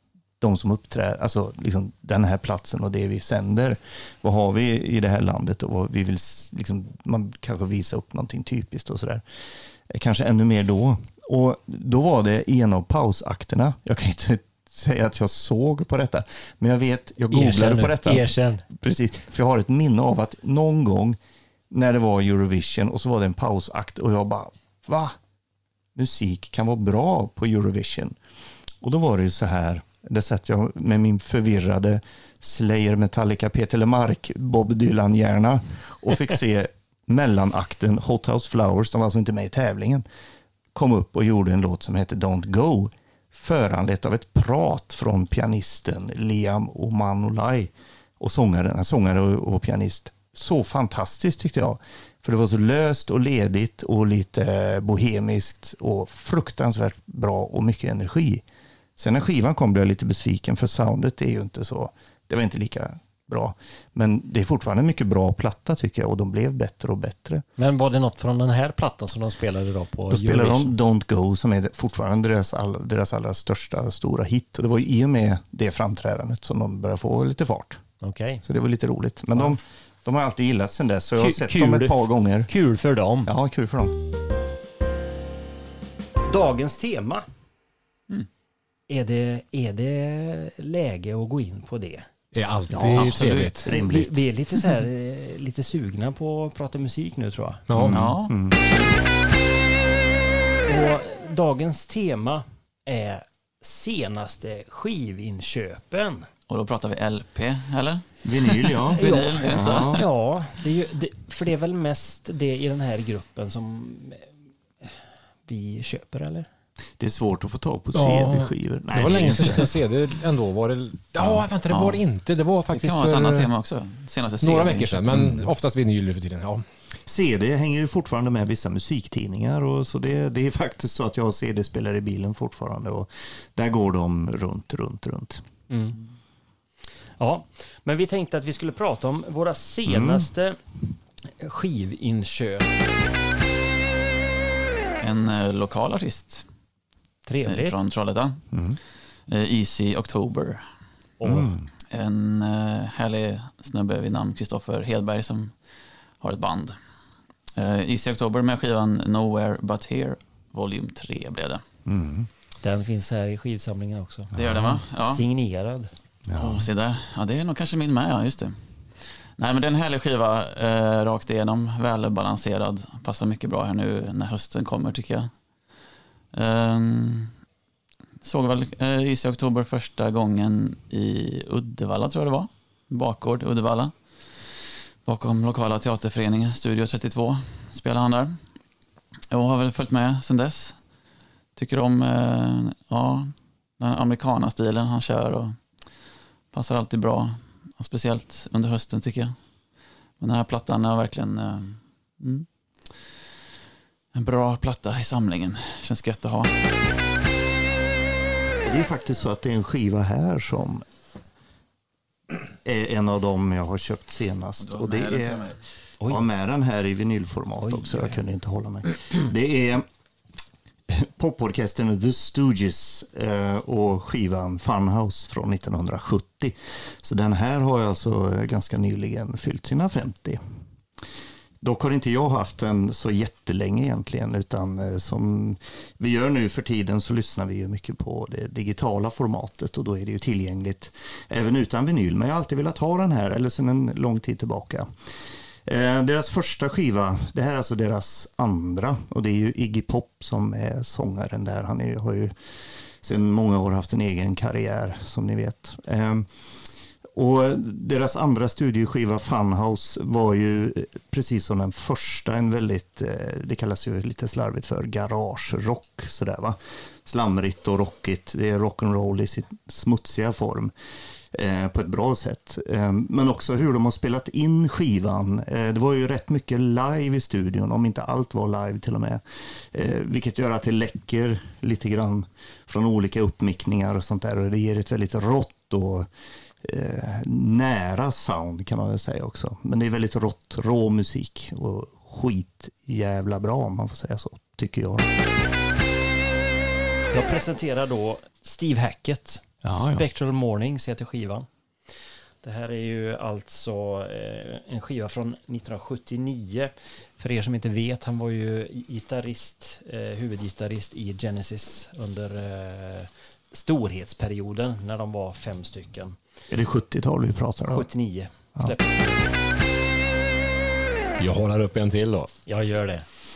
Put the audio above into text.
de som uppträder, alltså liksom den här platsen och det vi sänder. Vad har vi i det här landet och vad vi vill, liksom, man kanske visa upp någonting typiskt och sådär. Eh, Kanske ännu mer då. Och då var det i en av pausakterna, jag kan inte säga att jag såg på detta, men jag vet, jag googlade Erkänn på detta. Erkänn. Precis, för jag har ett minne av att någon gång när det var Eurovision och så var det en pausakt och jag bara, va? musik kan vara bra på Eurovision. Och då var det ju så här, det satt jag med min förvirrade Slayer, Metallica, Peter Lemark, Bob Dylan-hjärna och fick se mellanakten Hot House Flowers, de var alltså inte med i tävlingen, kom upp och gjorde en låt som heter Don't Go, föranlett av ett prat från pianisten Liam Omanolai och sångaren, sångare och, och pianist. Så fantastiskt tyckte jag. För det var så löst och ledigt och lite bohemiskt och fruktansvärt bra och mycket energi. Sen när skivan kom blev jag lite besviken för soundet är ju inte så, det var inte lika bra. Men det är fortfarande en mycket bra platta tycker jag och de blev bättre och bättre. Men var det något från den här plattan som de spelade då på Då spelar Eurovision? de Don't Go som är fortfarande deras, all, deras allra största stora hit. Och det var ju i och med det framträdandet som de började få lite fart. Okej. Så det var lite roligt. Men de, de har alltid gillat sen dess, så jag har Kul- sett kul. dem ett par gånger. Kul för dem. Ja, kul för dem. Dagens tema. Mm. Är, det, är det läge att gå in på det? Det är alltid Ja, absolut. trevligt. Vi, vi är lite, så här, eh, lite sugna på att prata musik nu tror jag. Ja. Ja, Mm. Och dagens tema är senaste skivinköpen. och då pratar vi LP, eller? Vinyl, ja. Vinyl? Ja. Ja, det är ju, det, för det är väl mest det i den här gruppen som eh, vi köper eller? Det är svårt att få tag på Ja, CD-skivor. Det var länge sedan jag köpte CD ändå. Var det... Ja, vänta, det Ja. var det inte. Det var Det faktiskt kan vara ett för annat tema också. Senaste några veckor sedan, men oftast vinyl för tiden. Ja. CD hänger ju fortfarande med vissa musiktidningar och så det, det är faktiskt så att jag har CD-spelare i bilen fortfarande och där går de runt, runt, runt. Ja, men vi tänkte att vi skulle prata om våra senaste skivinköp. En eh, lokal artist Trevligt. från Trollhättan. Mm. Eh, Easy October. Och, En eh, härlig snubbe vid namn Kristoffer Hedberg som har ett band. Eh, Easy October med skivan Nowhere But Here, volym 3 blev det. Mm. Den finns här i skivsamlingen också. Det gör den va? Ja. Signerad. Ja. se där. Ja, det är nog kanske min med, ja, just det. Nej, men det är en härlig skiva, eh, rakt igenom, välbalanserad. Passar mycket bra här nu när hösten kommer tycker jag. Ehm, såg väl eh, Easy Oktober första gången i Uddevalla tror jag det var. Bakgård, Uddevalla. Bakom lokala teaterföreningen, Studio 32, spelade han där. Och har väl följt med sedan dess. Tycker om eh, ja, den amerikana-stilen han kör och Passar alltid bra. Och speciellt under hösten tycker jag. Men den här plattan har verkligen eh, mm, en bra platta i samlingen. Känns gött att ha. Det är faktiskt så att det är en skiva här som är en av dem jag har köpt senast. Och det är, Oj. Ja, med den här i vinylformat Oj, också. Jag kunde inte hålla mig. Det är poporkestern The Stooges eh, och skivan Funhouse från 1970. Så den här har jag alltså eh, ganska nyligen fyllt sina 50. Dock har inte jag haft den så jättelänge egentligen, utan eh, som vi gör nu för tiden så lyssnar vi ju mycket på det digitala formatet och då är det ju tillgängligt även utan vinyl. Men jag har alltid velat ha den här, eller sedan en lång tid tillbaka. Eh, deras första skiva, det här är alltså deras andra och det är ju Iggy Pop som är sångaren där. Han är, har ju sedan många år haft en egen karriär som ni vet. Eh, och deras andra studioskiva Funhouse var ju eh, precis som den första en väldigt, eh, det kallas ju lite slarvigt för garagerock sådär va. Slamrigt och rockigt, det är rock'n'roll i sin smutsiga form eh, på ett bra sätt. Eh, men också hur de har spelat in skivan. Eh, det var ju rätt mycket live i studion, om inte allt var live till och med. Eh, vilket gör att det läcker lite grann från olika uppmickningar och sånt där. Och det ger ett väldigt rått och nära sound kan man väl säga också. Men det är väldigt rått, rå musik och skit jävla bra om man får säga så, tycker jag. Jag presenterar då Steve Hackett. Ja, ja. Spectral Mornings heter skivan. Det här är ju alltså eh, en skiva från 1979. För er som inte vet, han var ju gitarrist, eh, huvudgitarrist i Genesis under eh, storhetsperioden när de var fem stycken. Är det 70-tal vi pratar om? 79 Ja. släpptes. Jag håller upp en till då. Jag gör det.